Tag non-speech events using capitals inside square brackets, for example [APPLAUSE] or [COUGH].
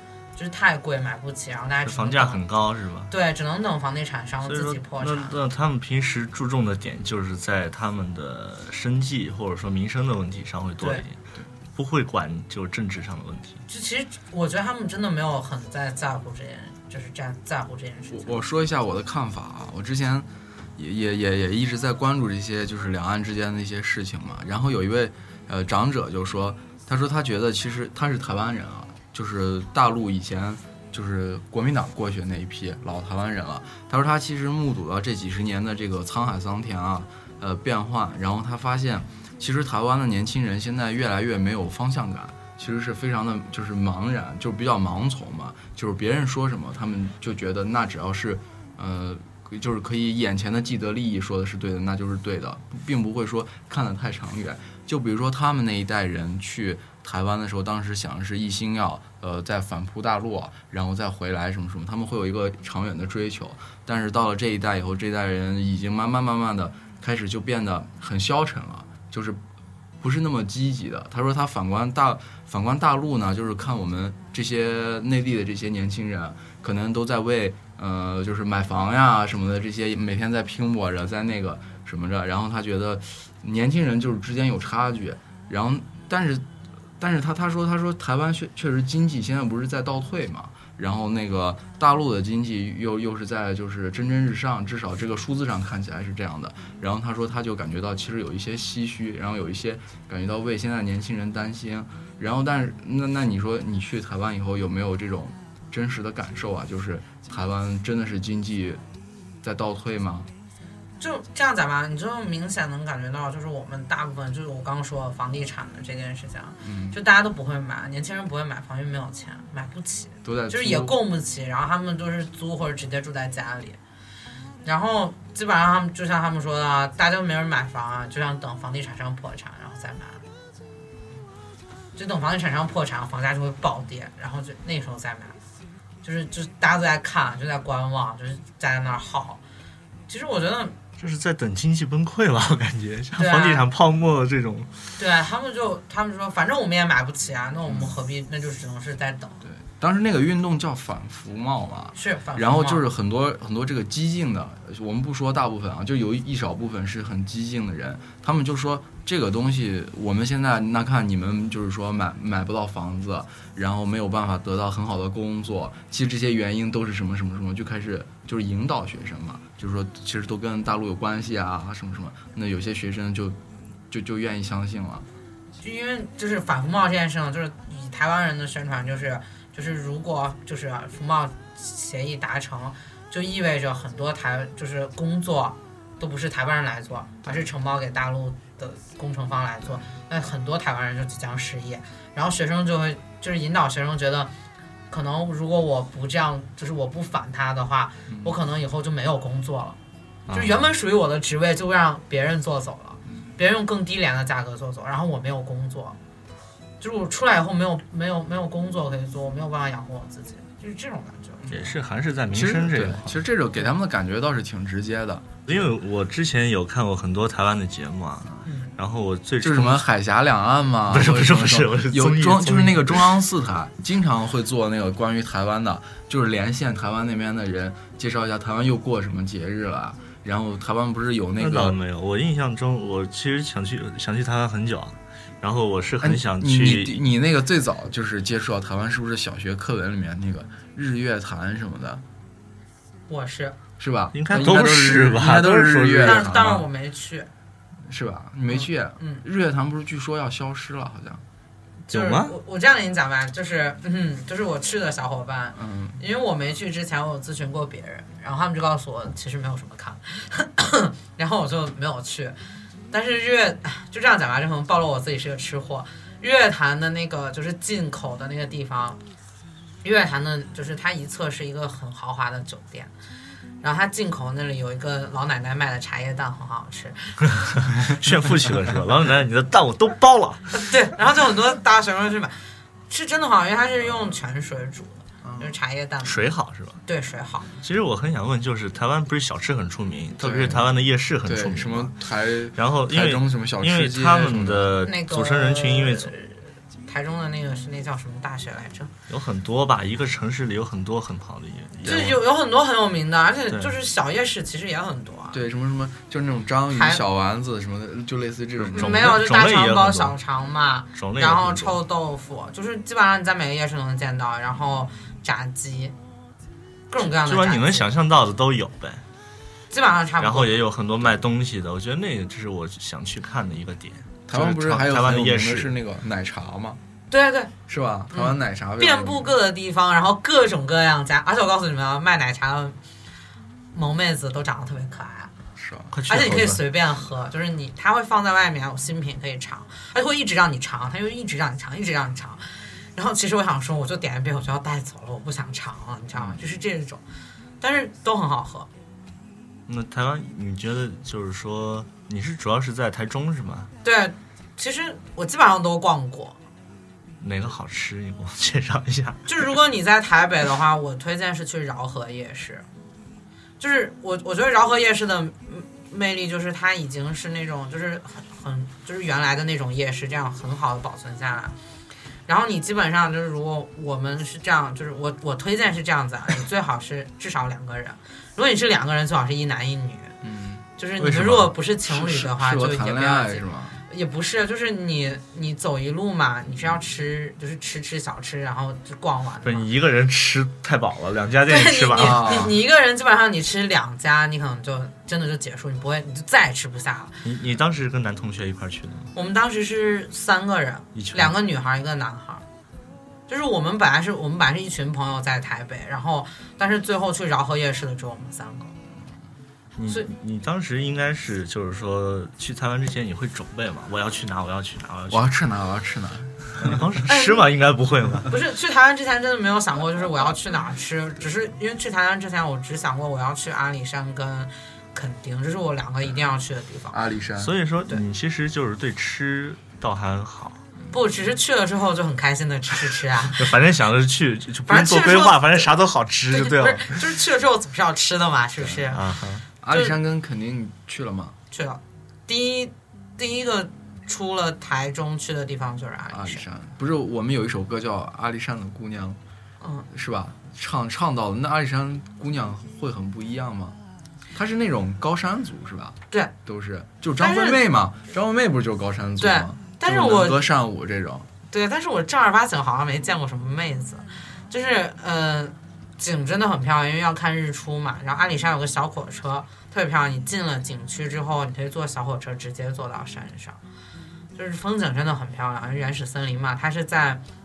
就是太贵买不起，然后大家就只能房价等很高是吧？对，只能等房地产商所以自说己，破那产。那他们平时注重的点就是在他们的生计或者说民生的问题上会多一点，不会管就政治上的问题。就其实我觉得他们真的没有很在在乎这件，就是在在乎这件事情。我我说一下我的看法啊，我之前也也也也一直在关注这些就是两岸之间的一些事情嘛。然后有一位呃长者就说，他说他觉得其实他是台湾人啊，就是大陆以前就是国民党过去的那一批老台湾人了。他说他其实目睹了这几十年的这个沧海桑田啊，呃变换，然后他发现其实台湾的年轻人现在越来越没有方向感。其实是非常的，就是茫然，就比较盲从嘛，就是别人说什么，他们就觉得那只要是，呃，就是可以眼前的既得利益说的是对的，那就是对的，并不会说看得太长远。就比如说他们那一代人去台湾的时候，当时想的是一心要呃再反扑大陆，然后再回来什么什么，他们会有一个长远的追求。但是到了这一代以后，这一代人已经慢慢慢慢的开始就变得很消沉了，就是不是那么积极的。他说他反观大反观大陆呢，就是看我们这些内地的这些年轻人，可能都在为呃就是买房呀什么的这些每天在拼搏着，在那个什么着。然后他觉得年轻人就是之间有差距，然后但是但是他他说他说台湾确确实经济现在不是在倒退嘛。然后那个大陆的经济又又是在就是蒸蒸日上，至少这个数字上看起来是这样的。然后他说他就感觉到其实有一些唏嘘，然后有一些感觉到为现在年轻人担心。然后但是那那你说你去台湾以后有没有这种真实的感受啊？就是台湾真的是经济在倒退吗？就这样讲吧，你就明显能感觉到，就是我们大部分就是我刚刚说的房地产的这件事情，啊嗯，就大家都不会买，年轻人不会买房，因为没有钱，买不起。都在就是租也供不起，然后他们都是租或者直接住在家里，然后基本上他们就像他们说的啊，大家都没人买房啊，就像等房地产商破产然后再买，就等房地产商破产，房价就会暴跌，然后就那时候再买，就是就是大家都在看，就在观望，就是在那儿耗。其实我觉得，就是在等经济崩溃吧，我感觉像对啊房地产泡沫这种，对啊他们就他们说，反正我们也买不起啊，那我们何必？那就只能是在等，对，当时那个运动叫反服贸嘛，是啊反复然后嘛就是很多很多这个激进的，我们不说大部分啊，就有一少部分是很激进的人，他们就说这个东西我们现在那看你们就是说买买不到房子，然后没有办法得到很好的工作，其实这些原因都是什么什么什么，就开始就是引导学生嘛，就是说其实都跟大陆有关系啊什么什么，那有些学生就就就愿意相信了，就因为就是反服贸这件事情，就是以台湾人的宣传，就是就是如果就是服贸协议达成，就意味着很多台就是工作都不是台湾人来做，而是承包给大陆的工程方来做，那很多台湾人就即将失业，然后学生就会就是引导学生觉得。可能如果我不这样，就是我不反他的话，我可能以后就没有工作了。就原本属于我的职位就让别人做走了，别人用更低廉的价格做走，然后我没有工作，就是我出来以后没有没有没有工作可以做，我没有办法养活我自己，就是这种感觉。也是还是在民其实生这一对块，。其实这种给他们的感觉倒是挺直接的，因为我之前有看过很多台湾的节目啊，嗯然后我最就是什么海峡两岸嘛，不是或者不是什么不是什么我是综有艺中综艺就是那个中央四台经常会做那个关于台湾的，就是连线台湾那边的人，介绍一下台湾又过什么节日了。然后台湾不是有那倒个，没有，我印象中我其实想去想去台湾很久啊，然后我是哎很想你你去，你那个最早就是接触到台湾，是不是小学课文里面那个日月潭什么的，我是，是吧？应该应该都是是日吧应该都都是日月但潭是吧，但是我没去，是吧？你没去？嗯，日月潭不是据说要消失了，好像，就是有吗我我这样跟你讲吧，就是嗯，就是我去的小伙伴，嗯，因为我没去之前我有咨询过别人，然后他们就告诉我其实没有什么看， [COUGHS] 然后我就没有去。但是日月唉就这样讲吧，就可能暴露我自己是个吃货。日月潭的那个就是进口的那个地方，日月潭的就是它一侧是一个很豪华的酒店，然后它进口那里有一个老奶奶卖的茶叶蛋很好吃，炫富去了是吧？老奶奶，你的蛋我都包了， [LAUGHS] 对，然后就很多大学生去买，是真的好，因为它是用泉水煮的，就是茶叶蛋嘛，水好是吧？对水好。其实我很想问，就是台湾不是小吃很出名，特别对是台湾的夜市很出对，名，什么？台然后因台为中什么小因吃为街他什么们的的那个组成人群，因为台中的那个是那叫什么大学来着？有很多吧，一个城市里有很多很好的夜，就是有有很多很有名的，而且对就是小夜市其实也很多啊。对，什么什么，就是那种章鱼还小丸子什么的，就类似这种。种没有类就大种类也肠很包多小肠嘛，种类也然后很多臭豆腐，就是基本上你在每个夜市都能见到，然后炸鸡，各种各样的基炸本鸡，上你能想象到的都有呗。基本上差不多。然后也有很多卖东西的，我觉得那个就是我想去看的一个点。台湾不是还有嗯台湾很的有名夜的市是那个奶茶嘛，对对是吧？台湾奶茶比对，较有名嗯遍布各个地方，然后各种各样家，而且我告诉你们啊，卖奶茶的萌妹子都长得特别可爱。啊是吧？快去而且你可以猴子随便喝，就是你它会放在外面有新品可以尝，它就会一直让你尝，它就一直让你尝，一直让你尝。然后其实我想说，我就点一杯我就要带走了，我不想尝了，你知道吗？就是这种，但是都很好喝。那台湾，你觉得就是说，你是主要是在台中是吗？对，其实我基本上都逛过。哪个好吃？你给我介绍一 [LAUGHS] 下。就是如果你在台北的话，我推荐是去饶河夜市。就是我我觉得饶河夜市的嗯魅力就是它已经是那种就是很很就是原来的那种夜市这样很好的保存下来。然后你基本上就是，如果我们是这样，就是我我推荐是这样子啊，你最好是至少两个人。如果你是两个人，最好是一男一女。嗯，就是你为什们么如果不是情侣是的话，是就我也谈不恋要爱紧是。吗？也不是，就是你你走一路嘛，你是要吃，就是吃吃小吃，然后就逛完不的是嘛。你一个人吃太饱了，两家对店 [LAUGHS] 你你吃完了。啊你你你一个人基本上你吃两家，你可能就真的就结束，你不会你就再也吃不下了。你你当时跟男同学一块儿去的吗？我们当时是三个人，一群两个女孩儿一个男孩儿，就是我们本来是我们本来是一群朋友在台北，然后但是最后去饶河夜市的只有我们三个。你所以你当时应该是就是说去台湾之前你会准备吗？我要去哪？我要去哪？我要去我哪要吃哪？我要吃哪？你当时吃 [LAUGHS] 哎吗？应该不会吧？不是 [LAUGHS] 去台湾之前真的没有想过，就是我要去哪儿吃， [LAUGHS] 只是因为去台湾之前我只想过我要去阿里山跟垦丁，这是我两个一定要去的地啊方。阿里山。所以说对你其实就是对吃倒还好，不，只是去了之后就很开心的吃吃吃啊，就反正想着去就就不反用正做去规的时候划，反正啥都好吃 [LAUGHS] 就对 [LAUGHS] 不了是，就是去了之后总是要吃的嘛，是不是？啊哈。阿里山跟肯定你去了吗？去了，第一第一个出了台中去的地方就是阿阿里里山，山不是我们有一首歌叫《阿里山的姑娘嗯，》，是吧？唱唱到了，那阿里山姑娘会很不一样吗？她是那种高山族是吧？对，都是就张但惠是妹嘛，张惠妹不是就是高山族对吗？但是就我能歌善舞这种，对，但是我正儿八经好像没见过什么妹子，就是呃，景真的很漂亮，因为要看日出嘛。然后阿里山有个小火车，特别漂亮。你进了景区之后，你可以坐小火车直接坐到山上，就是风景真的很漂亮。因为原始森林嘛，它是在